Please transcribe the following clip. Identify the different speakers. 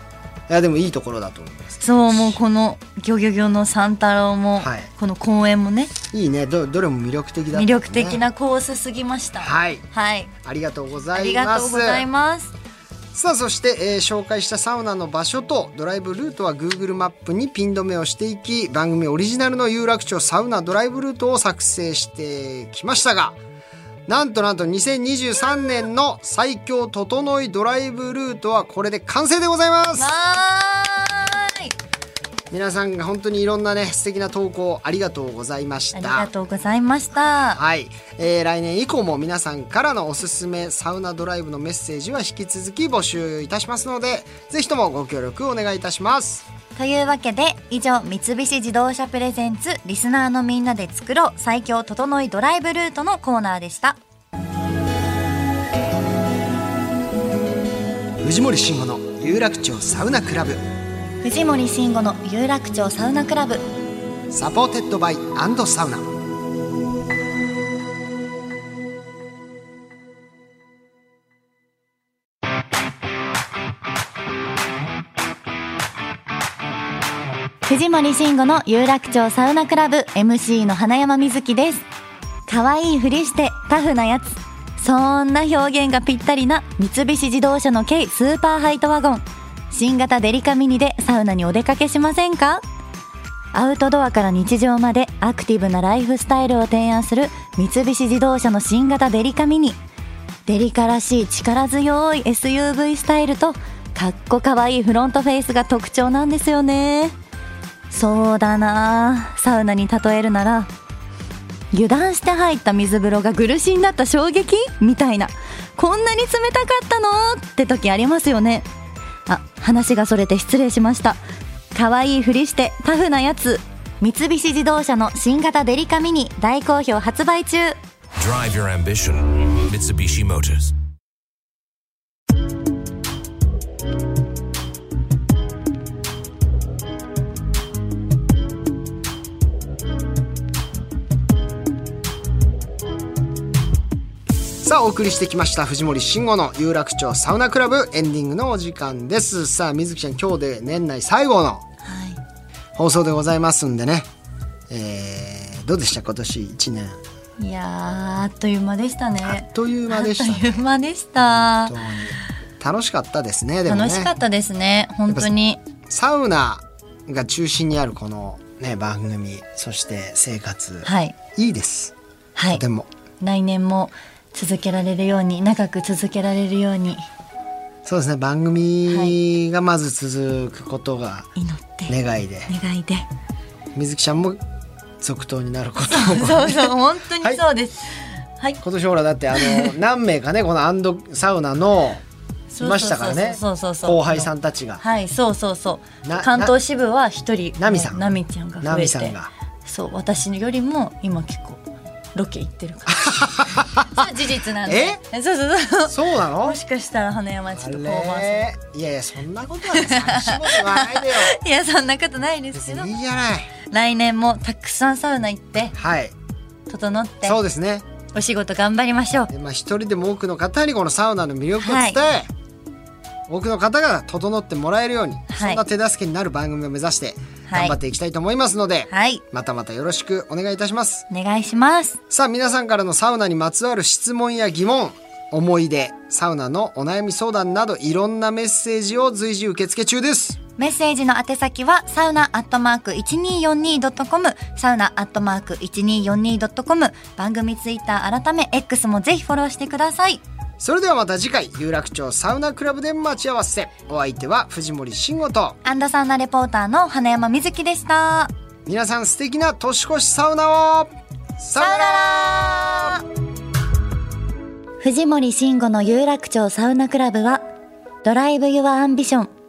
Speaker 1: いやでもいいところだと思います
Speaker 2: そうもうこのギョギョギョの三太郎も、
Speaker 1: はい
Speaker 2: この公園もね
Speaker 1: いいねどどれも魅力的だったね
Speaker 2: 魅力的なコースすぎました
Speaker 1: はい
Speaker 2: はい、
Speaker 1: ありがとうござ
Speaker 2: あり
Speaker 1: い
Speaker 2: が
Speaker 1: ま
Speaker 2: とう
Speaker 1: す
Speaker 2: ございます
Speaker 1: さあそして、えー紹介したサウナの場所とドライブルートは Google マップにピン止めをしていき番組オリジナルの有楽町サウナドライブルートを作成してきましたがなんとなんと2023年の最強整いドライブルートはこれで完成でございます
Speaker 2: わーい
Speaker 1: 皆さんが本当にいろんなね素敵な投稿ありがとうございまし
Speaker 2: あり
Speaker 1: た
Speaker 2: がとうございました。
Speaker 1: はい、えー来年以降も皆さんからのおすすめサウナドライブのメッセージは引き続き募集いたしますのでぜひともご協力お願いいたします
Speaker 2: というわけで、以上、三菱自動車プレゼンツ、リスナーのみんなで作ろう、最強整いドライブルートのコーナーでした。
Speaker 1: 藤森慎吾の有楽町サウナクラブ
Speaker 2: 藤森慎吾の有楽町サウナクラブ。
Speaker 1: サポーテッドバイサウナ
Speaker 2: 藤森慎吾の有楽町サウナクラブ、MC の花山瑞希です。可愛いふりして、タフなやつ。そんな表現がぴったりな三菱自動車の軽スーパーハイトワゴン。新型デリカミニでサウナにお出かけしませんかアウトドアから日常までアクティブなライフスタイルを提案する三菱自動車の新型デリカミニデリカらしい力強い SUV スタイルとかっこかわいいフロントフェイスが特徴なんですよねそうだなあサウナに例えるなら油断して入った水風呂が苦しんだった衝撃みたいなこんなに冷たかったのって時ありますよねあ話がそれて失礼しました可愛いふりしてタフなやつ三菱自動車の新型デリカミニ大好評発売中
Speaker 3: Drive your ambition. Mitsubishi Motors.
Speaker 1: さあお送りしてきました藤森慎吾の有楽町サウナクラブエンディングのお時間ですさあ水木ちゃん今日で年内最後の
Speaker 2: はい
Speaker 1: 放送でございますんでねえーどうでした今年1年
Speaker 2: いやーあっという間でしたね。
Speaker 1: あっという間でしたね
Speaker 2: あっという間でした。
Speaker 1: 本当に楽しかったですねでもね
Speaker 2: 楽しかったですね。本当に。
Speaker 1: サウナが中心にあるこの、ね、番組そして生活、
Speaker 2: はい。
Speaker 1: い、いです、
Speaker 2: はい
Speaker 1: で。も
Speaker 2: 来年も続けられるように、長く続けられるように
Speaker 1: そうですね番組がまず続くことが
Speaker 2: 祈って、
Speaker 1: 願いで、
Speaker 2: 願い で。
Speaker 1: 水木ちゃんも続投になることを
Speaker 2: そうそう、本当にそうです。はい。
Speaker 1: 今年ほらだってあの何名かねこのアンドサウナのい
Speaker 2: そうそうそう
Speaker 1: ましたからね
Speaker 2: そうそうそう
Speaker 1: 後輩さんたちが
Speaker 2: はい、そうそうそう
Speaker 1: な。
Speaker 2: 関東支部は一人、
Speaker 1: ナミさん
Speaker 2: ナミちゃんが増
Speaker 1: ナミ
Speaker 2: え
Speaker 1: さん
Speaker 2: て
Speaker 1: が。
Speaker 2: そう、私よりも今結構ロケ行ってる から。そう事実なんで。そうそうそう。
Speaker 1: そうなの
Speaker 2: もしかしたら花山ち
Speaker 1: あ
Speaker 2: ょっと降板す
Speaker 1: れいやいやそんなことはね寂しいことはないでよ
Speaker 2: るいやそんなことないです
Speaker 1: 別
Speaker 2: けど
Speaker 1: にいいじゃない
Speaker 2: 来年もたくさんサウナ行って
Speaker 1: はい
Speaker 2: 整って
Speaker 1: そうですね
Speaker 2: お仕事頑張りましょう
Speaker 1: でまあ、一人でも多くの方にこのサウナの魅力を伝え、多くの方が整ってもらえるように、
Speaker 2: はい
Speaker 1: そんな手助けになる番組を目指して
Speaker 2: は
Speaker 1: 頑
Speaker 2: い
Speaker 1: 張っていきたいと思いますので、
Speaker 2: はい
Speaker 1: またまたよろしくお願いいたします
Speaker 2: お願いします
Speaker 1: さあ皆さんからのサウナにまつわる質問や疑問思い出サウナのお悩み相談などいろんなメッセージを随時受付中です
Speaker 2: メッセージの宛先はサウナアットマーク 1242.com サウナアットマーク 1242.com 番組ツイッター改め X もぜひフォローしてください
Speaker 1: それではまた次回有楽町サウナクラブで待ち合わせお相手は藤森慎吾と
Speaker 2: アンダサウナレポーターの花山瑞希でした
Speaker 1: 皆さん素敵な年越しサウナをさよなら
Speaker 2: 藤森慎吾の有楽町サウナクラブはドライブ・ユア・アンビション